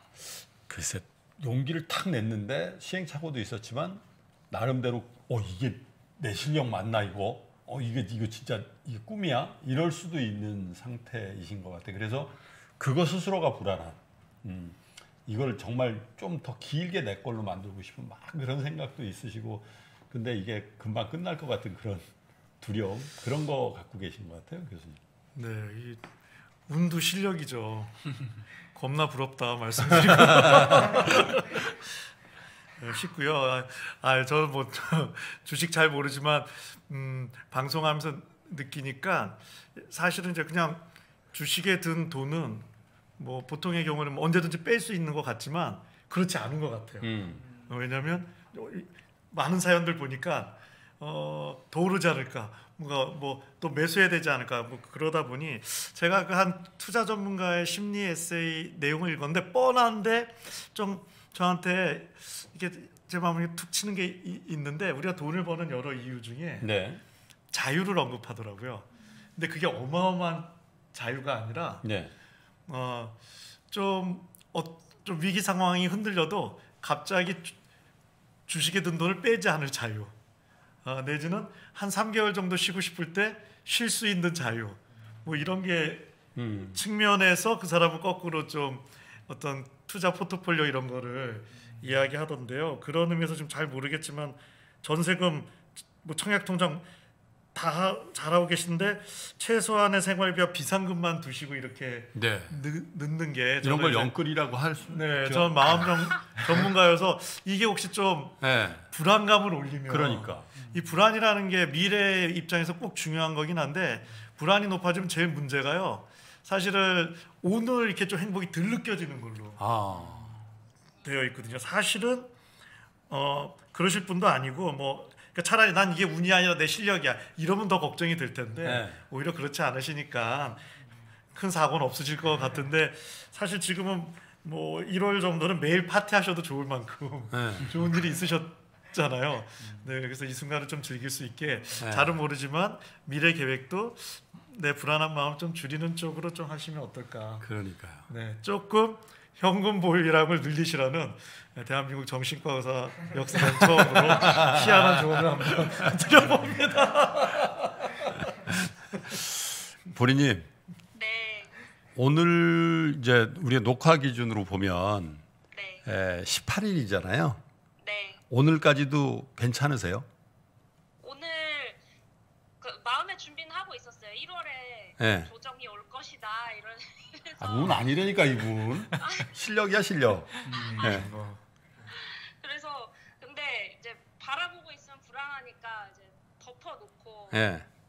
글쎄 용기를 탁 냈는데 시행착오도 있었지만 나름대로 어 이게 내 실력 맞나 이거 어 이게 이거 진짜 이게 꿈이야 이럴 수도 있는 상태이신 것 같아요. 그래서 그거 스스로가 불안한. 음, 이걸 정말 좀 더 길게 내 걸로 만들고 싶은 막 그런 생각도 있으시고 근데 이게 금방 끝날 것 같은 그런 두려움 그런 거 갖고 계신 것 같아요 교수님. 네, 이 운도 실력이죠. 겁나 부럽다 말씀드리고 네, 싶고요. 아, 아 저는 뭐 주식 잘 모르지만 음, 방송하면서 느끼니까 사실은 이제 그냥 주식에 든 돈은 뭐 보통의 경우는 뭐 언제든지 뺄 수 있는 것 같지만 그렇지 않은 것 같아요. 음. 어, 왜냐하면 많은 사연들 보니까 어, 더 오르지 않을까 뭔가 뭐 또 매수해야 되지 않을까 뭐 그러다 보니 제가 그 한 투자 전문가의 심리 에세이 내용을 읽었는데 뻔한데 좀 저한테 이게 제 마음에 툭 치는 게 이- 있는데 우리가 돈을 버는 여러 이유 중에 네. 자유를 언급하더라고요. 근데 그게 어마어마한 자유가 아니라 네. 어, 좀, 어, 좀 위기 상황이 흔들려도 갑자기 주, 주식에 든 돈을 빼지 않을 자유. 어, 내지는 한 3개월 정도 쉬고 싶을 때 쉴 수 있는 자유. 뭐 이런 게 음. 측면에서 그 사람은 거꾸로 좀 어떤 투자 포트폴리오 이런 거를 이야기하던데요. 그런 의미에서 좀 잘 모르겠지만 전세금 뭐 청약 통장 다 잘하고 계신데 최소한의 생활비와 비상금만 두시고 이렇게 네. 넣, 넣는 게 이런 걸 영끌이라고 할 수. 네. 저는 마음 정, 전문가여서 이게 혹시 좀 네. 불안감을 올리면 그러니까. 이 불안이라는 게 미래 입장에서 꼭 중요한 거긴 한데 불안이 높아지면 제일 문제가요. 사실은 오늘 이렇게 좀 행복이 덜 느껴지는 걸로 아. 되어 있거든요. 사실은 어 그러실 분도 아니고 뭐 그러니까 차라리 난 이게 운이 아니라 내 실력이야 이러면 더 걱정이 될 텐데 네. 오히려 그렇지 않으시니까 큰 사고는 없으실 것 같은데 사실 지금은 뭐 1월 정도는 매일 파티하셔도 좋을 만큼 네. 좋은 일이 있으셨잖아요. 네, 그래서 이 순간을 좀 즐길 수 있게 네. 잘은 모르지만 미래 계획도 내 불안한 마음 좀 줄이는 쪽으로 좀 하시면 어떨까. 그러니까요. 네, 조금 현금 보유량을 늘리시라는 대한민국 정신과 의사 역사상 처음으로 희한한 조언을 한번 드려봅니다. 보리님 네, 오늘 이제 우리가 녹화 기준으로 보면 네, 에, 18일이잖아요. 네. 오늘까지도 괜찮으세요? 오늘 그 마음의 준비는 하고 있었어요. 1월에 네. 조정이 올 것이다. 아, 운 아니라니까 이분. 실력이야 실력. 네. 어, 그래서 근데 이제 바라보고 있으면 불안하니까 이제 덮어놓고 예.